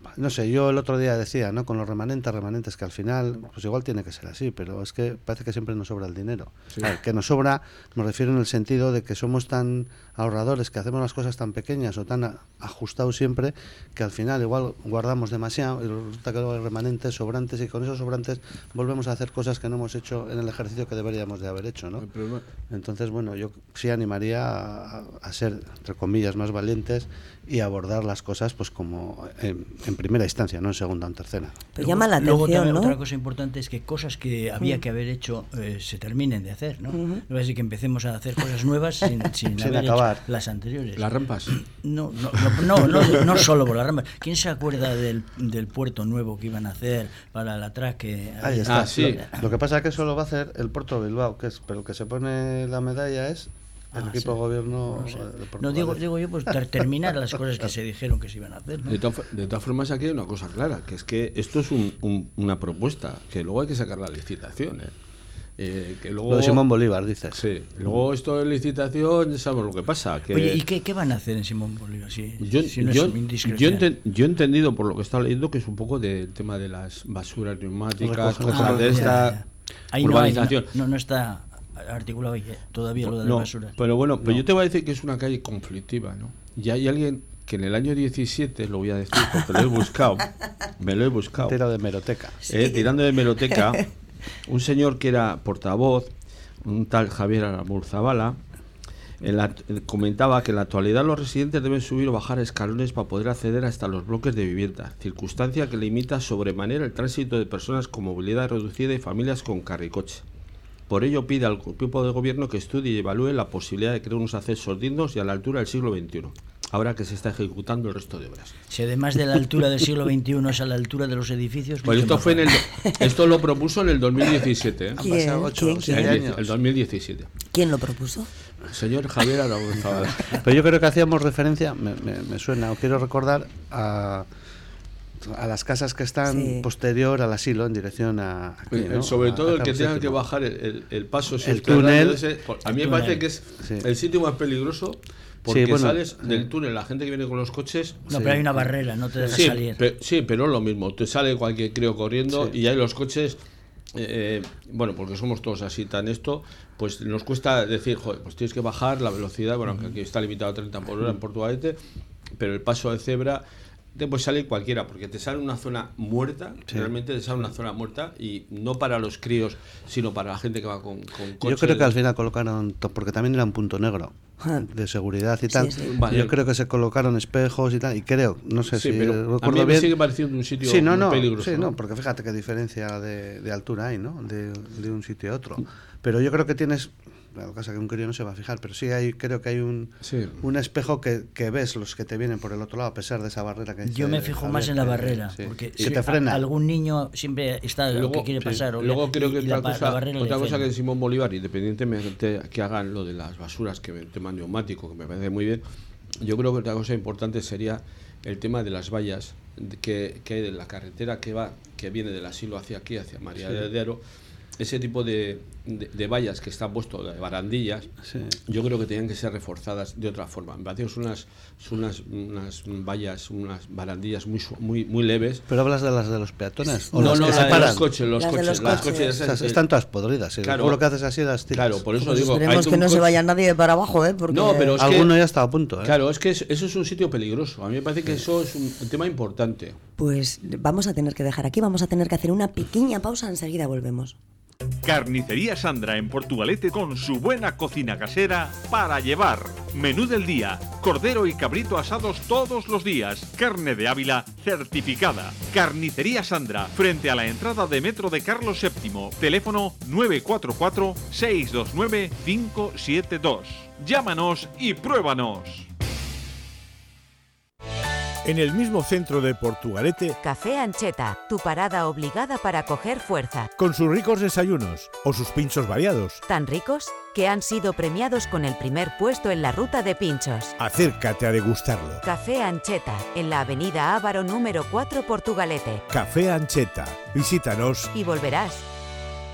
no sé, yo el otro día decía, ¿no? Con los remanentes, remanentes, que al final, pues igual tiene que ser así, pero es que parece que siempre nos sobra el dinero. que nos sobra, me refiero en el sentido de que somos tan ahorradores, que hacemos las cosas tan pequeñas o tan ajustados siempre, que al final igual guardamos demasiado y resulta que luego hay remanentes, sobrantes, y con esos sobrantes volvemos a hacer cosas que no hemos hecho en el ejercicio que deberíamos de haber hecho, ¿no? Entonces, bueno, yo sí animaría a, a ser, entre comillas, más valientes y abordar las cosas pues como en, en, primera instancia, no en segunda o en tercera. Pero llama la atención, Luego también ¿no? otra cosa importante es que cosas que había que haber hecho eh, se terminen de hacer, ¿no? Uh -huh. No es decir que empecemos a hacer cosas nuevas sin, sin, sin haber acabar. Hecho las anteriores. Las rampas. No, no, no, no, no, no solo por las rampas. ¿Quién se acuerda del, del puerto nuevo que iban a hacer para el atraque? Ahí está. Ah, sí. Lo, lo, que pasa es que eso lo va a hacer el puerto de Bilbao, que es, pero el que se pone la medalla es el Ah, equipo sí. de gobierno No, sé. de No, Portugal. digo, digo yo, pues ter- terminar las cosas que se dijeron que se iban a hacer. ¿no? De, todas- de todas formas, aquí hay una cosa clara, que es que esto es un- un- una propuesta, que luego hay que sacar la licitación. ¿eh? Eh, que luego, Lo de Simón Bolívar, dices. Sí, luego esto de licitación, ya sabemos lo que pasa. Que Oye, ¿y qué, qué van a hacer en Simón Bolívar? Si, yo, si no yo- es yo enten- yo he entendido por lo que estaba leyendo que es un poco del tema de las basuras neumáticas, Recoge- cosas Ah, de ya, esta ya. Ahí no, hay, urbanización. no, no, no está articulado ahí, eh, todavía lo de las No, basuras. pero bueno, pero yo te voy a decir que es una calle conflictiva, ¿no? Y hay alguien que en el año 17, lo voy a decir porque lo he buscado, me lo he buscado, de meroteca. eh, tirando de meroteca, un señor que era portavoz, un tal Javier Aramur-Zabala, en la- comentaba que en la actualidad los residentes deben subir o bajar escalones para poder acceder hasta los bloques de vivienda, circunstancia que limita sobremanera el tránsito de personas con movilidad reducida y familias con carricoche. Por ello pide al grupo de gobierno que estudie y evalúe la posibilidad de crear unos accesos dignos y a la altura del siglo XXI, ahora que se está ejecutando el resto de obras. Si además de la altura del siglo XXI es a la altura de los edificios... Pues esto fue en el, esto lo propuso en el 2017, ¿eh? Han ¿Quién? pasado ocho ¿Quién? o siete ¿Quién? El, años. el 2017. ¿Quién lo propuso? Señor Javier Araújo Zabala. Pero yo creo que hacíamos referencia, me, me- me suena, o quiero recordar a, a las casas que están Sí. posterior al asilo en dirección a. aquí, Eh, ¿no? Sobre todo a el que tenga que bajar el, el- el paso El túnel. ese, a mí me parece que es Sí. el sitio más peligroso porque bueno, sales del túnel, la gente que viene con los coches. No, pero hay una barrera, no te deja Sí, salir. pe- sí, pero es lo mismo. Te sale cualquier crío corriendo Sí. y hay los coches. eh, bueno, porque somos todos así tan esto, pues nos cuesta decir, joder, pues tienes que bajar la velocidad, bueno, aunque aquí está limitado a 30 por hora en Portugalete, pero el paso de cebra te pues sale cualquiera, porque te sale una zona muerta, realmente te sale una zona muerta y no para los críos, sino para la gente que va con, con coche. Yo creo que al final colocaron, porque también era un punto negro de seguridad y tal. sí. Vale. Yo creo que se colocaron espejos y tal, y creo, no sé Sí, si pero a mí recuerdo me bien. sigue pareciendo un sitio sí, no, muy no, peligroso. sí, ¿no? no, porque fíjate qué diferencia de, de altura hay, ¿no? De, de un sitio a otro. Pero yo creo que tienes, la cosa que un crío no se va a fijar, pero sí hay, creo que hay un, Sí. un espejo que, que ves los que te vienen por el otro lado, a pesar de esa barrera que Yo me fijo más en la que- barrera, sí, porque que si te a- frena. algún niño siempre está lo que quiere sí. pasar. o- Luego creo que y la, otra pa- cosa, la otra cosa que Simón Bolívar, independientemente que hagan lo de las basuras, que el tema neumático, que me parece muy bien, yo creo que otra cosa importante sería el tema de las vallas que, que hay de la carretera que va, que viene del asilo hacia aquí, hacia María de Aro, ese tipo de, de, de vallas que están puestos, de barandillas, Sí. yo creo que tenían que ser reforzadas de otra forma. Me parece que son unas, son unas, unas vallas, unas barandillas muy, muy, muy leves. Pero hablas de las de los peatones. o No, las no, que la de separan. los coches, los Las de coches, los las coches. esas, eh, están todas podridas. Si Claro. lo que haces así las tiras. Claro, por eso Pues digo. esperemos hay que no se vaya nadie para abajo, ¿eh? Porque... No, pero es que- Alguno ya está a punto. ¿eh? Claro, es que es- eso es un sitio peligroso. A mí me parece que eso es un tema importante. Pues vamos a tener que dejar aquí, vamos a tener que hacer una pequeña pausa, enseguida volvemos. Carnicería Sandra en Portugalete con su buena cocina casera para llevar. Menú del día, cordero y cabrito asados todos los días, carne de Ávila certificada. Carnicería Sandra, frente a la entrada de metro de Carlos VII, teléfono 944-629-572. Llámanos y pruébanos. En el mismo centro de Portugalete, Café Ancheta, tu parada obligada para coger fuerza. con sus ricos desayunos o sus pinchos variados. Tan ricos que han sido premiados con el primer puesto en la ruta de pinchos. Acércate a degustarlo. Café Ancheta, en la avenida Ávaro número 4 Portugalete. Café Ancheta. Visítanos. Y volverás.